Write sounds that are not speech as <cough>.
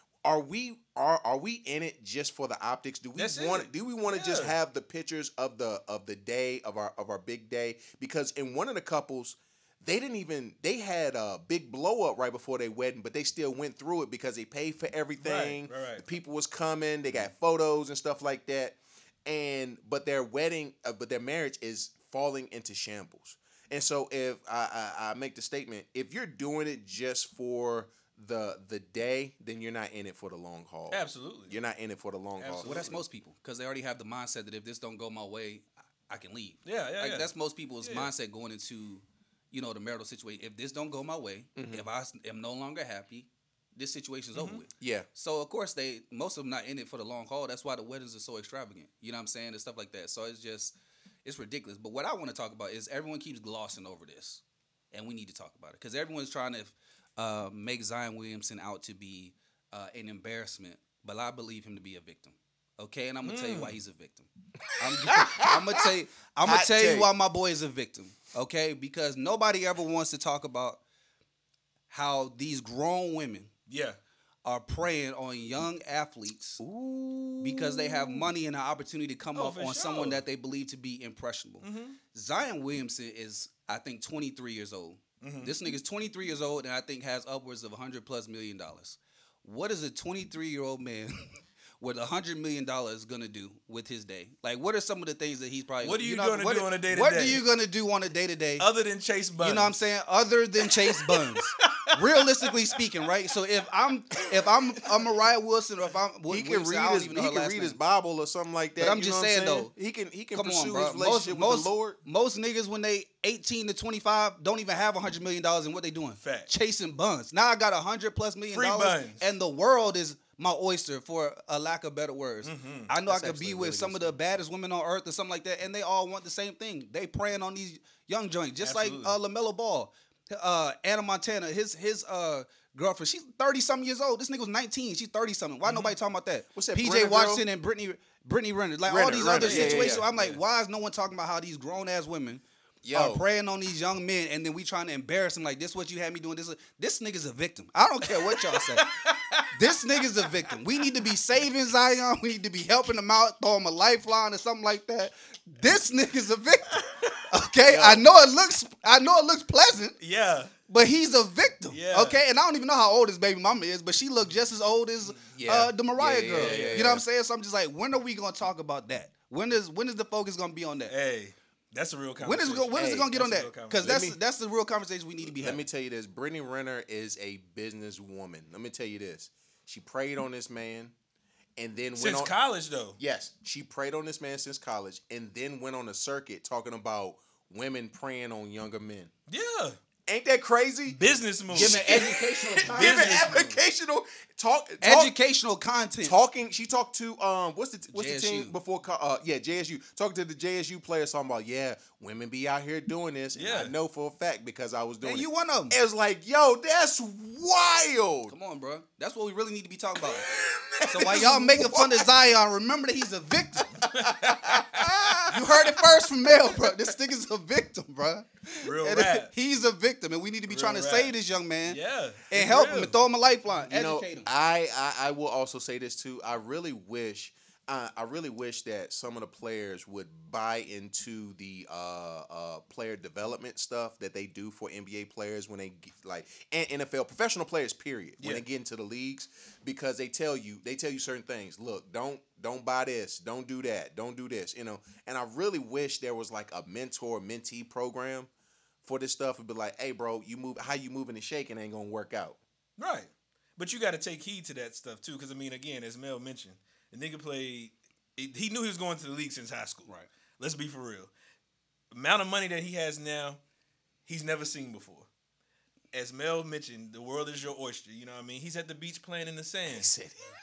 are we are are we in it just for the optics? Do we That's want it. do we want to just Yeah. have have the pictures of the of the day of our of our big day because in one of the couples they didn't even they had a big blow up right before their wedding but they still went through it because they paid for everything right, Mm-hmm. right. the people was coming they got photos and stuff like that and but their wedding uh, but their marriage is falling into shambles And so if I, I I make the statement, if you're doing it just for the the day, then you're not in it for the long haul. Absolutely. You're not in it for the long haul. Absolutely. Well, that's most people because they already have the mindset that if this don't go my way, I, I can leave. Yeah, yeah, like yeah. that's most people's Yeah, yeah. mindset going into, you know, the marital situation. If this don't go my way, if I s- am no longer happy, this situation's over with. Yeah. So of course they most of them not in it for the long haul. That's why the weddings are so extravagant. You know what I'm saying and stuff like that. So it's just it's ridiculous. But what I want to talk about is everyone keeps glossing over this, and we need to talk about it because everyone's trying to uh, make Zion Williamson out to be uh, an embarrassment, but I believe him to be a victim. Okay, and I'm gonna tell Hmm. you why he's a victim. I'm, <laughs> I'm gonna tell you. I'm gonna Hot tell take. you why my boy is a victim. Okay, because nobody ever wants to talk about how these grown women Yeah. are preying on young athletes because they have money and an opportunity to come Oh, up for on someone sure. Mm-hmm. that they believe to be impressionable. Zion Williamson is, I think, 23 years old. Mm-hmm. This nigga's 23 years old and I think has upwards of 100 plus million dollars. What is a 23 year old man <laughs> with 100 million dollars gonna do with his day? Like, what are some of the things that he's probably What are you know, gonna what- do on a day-to-day? What are you gonna do on a day to day? Other than Chase Button. You know what I'm saying? Other than Chase <laughs> Buns. Realistically speaking, right? So if I'm if I'm I'm Mariah Wilson or if I'm Wi- He can Williamson, I read don't his he even know her can last read name. his Bible or something like that. But I'm you just know what saying, though, He can he can Come on, pursue bro. his relationship most, with the Lord. most niggas when they 18 to 25 don't even have 100 million dollars and what they doing? Fact. Chasing buns. Now I got 100 plus million Free dollars buns. and the world is my oyster for a lack of better words. Mm-hmm. I know That's I could be actually with really some good of the baddest women on earth or something like that and they all want the same thing. They preying on these young joints just Absolutely. like uh, LaMelo Ball. Uh, Anna Montana, his his uh girlfriend, she's 30 something years old. This nigga was 19, she's 30 something. Why nobody talking about that? Mm-hmm. What's that PJ Brenner girl? Watson and Brittany Brittany Renner, like all Renner, these Renner. other Yeah, yeah, yeah. situations. I'm like, why is no one talking about how these grown ass women Yo. are preying on these young men and then we trying to embarrass them like this what you had me doing this this nigga's a victim. I don't care what y'all <laughs> say. this nigga's a victim. We need to be saving Zion. We need to be helping him out, throw him a lifeline or something like that. This nigga's a <laughs> victim. Okay? I know it looks I know it looks pleasant, Yeah. but he's a victim. Yeah. Okay? And I don't even know how old his baby mama is, but she looked just as old as Yeah. uh, the Mariah Yeah, yeah, girl. yeah, yeah, you know what yeah. I'm saying? So I'm just like, when are we gonna talk about that? When is when is the focus gonna be on that? Hey, that's a real conversation. When is it gonna, when is Hey, it gonna get on that's a that? real Because conversation. that's Let me- that's the real conversation we need to be Let me having. tell you this. Brittany Renner is a businesswoman. Let me tell you this. She preyed on this man and then went Since on college, though. Yes, she preyed on this man since college and then went on a circuit talking about women preying on younger men. Yeah. Ain't that crazy? Business move. Give me educational <laughs> Give an business move. educational talk, talk educational content. talking. She talked to um what's the t- what's the JSU. team before co- uh yeah JSU talking to the JSU players talking about yeah women be out here doing this and Yeah. I know for a fact because I was doing and it. you one of them. it was like yo that's wild. Come on, bro. That's what we really need to be talking <laughs> about. so That while is y'all making fun of Zion, remember that he's a victim. <laughs> you heard it first from Mel, bro. This nigga's a victim, bro. Real And rap. <laughs> He's a victim, and we need to be Real trying to rap. save this young man Yeah. and help real. him and throw him a lifeline. you know, Educate him. I, I I will also say this too. I really wish, uh, I really wish that some of the players would buy into the uh, uh, player development stuff that they do for NBA players when they get, like and NFL professional players. Period. When Yeah. they get into the leagues, because they tell you they tell you certain things. Look, don't don't buy this. Don't do that. Don't do this. You know. And I really wish there was like a mentor mentee program. For this stuff, it'd be like, hey, bro, you move how you moving and shaking ain't gonna work out. Right. But you got to take heed to that stuff too, because I mean, again, as Mel mentioned, the nigga played. He he knew he was going to the league since high school. Right. Let's be for real. Amount of money that he has now, he's never seen before. As Mel mentioned, the world is your oyster. You know what I mean? He's at the beach playing in the sand.